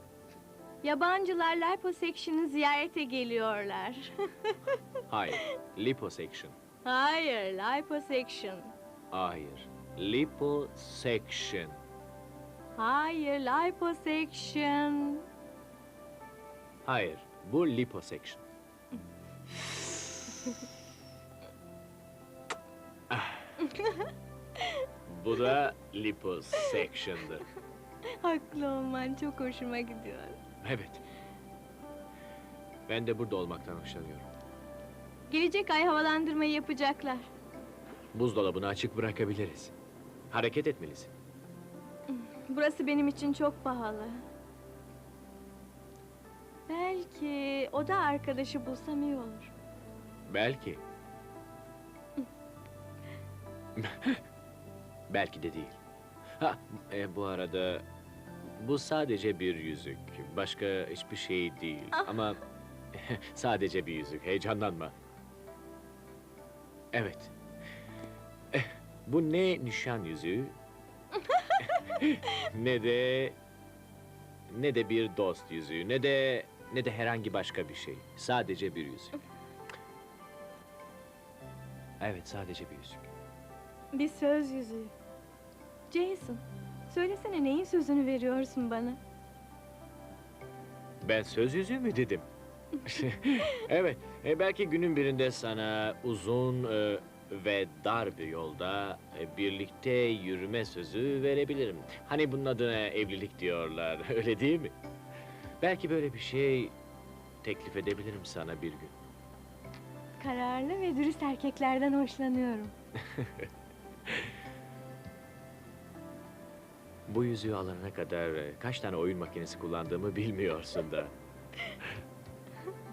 Yabancılar liposection'ı ziyarete geliyorlar. Hayır. Liposuction. Hayır, liposection. Hayır. Liposuction. Hayır, liposection. Hayır. Bu liposuction. Ah. Bu da liposuction'dı. Haklı olman çok hoşuma gidiyor. Evet. Ben de burada olmaktan hoşlanıyorum. Gelecek ay havalandırmayı yapacaklar. Buzdolabını açık bırakabiliriz. Hareket etmelisin. Burası benim için çok pahalı. Belki o da arkadaşı bulsam iyi olur. Belki. Belki de değil. Ha, e, bu arada bu sadece bir yüzük. Başka hiçbir şey değil. Ah. Ama sadece bir yüzük. Heyecanlanma. Evet. Eh, Bu ne nişan yüzüğü ne de ne de bir dost yüzüğü ne de ne de herhangi başka bir şey. Sadece bir yüzük. Evet, sadece bir yüzük. Bir söz yüzüğü. Jason, söylesene neyin sözünü veriyorsun bana? Ben söz yüzüğü mü dedim? evet, e, belki günün birinde sana uzun e, ve dar bir yolda e, birlikte yürüme sözü verebilirim. Hani bunun adına evlilik diyorlar, öyle değil mi? Belki böyle bir şey teklif edebilirim sana bir gün. Kararlı ve dürüst erkeklerden hoşlanıyorum. Bu yüzüğü alana kadar e, kaç tane oyun makinesi kullandığımı bilmiyorsun da.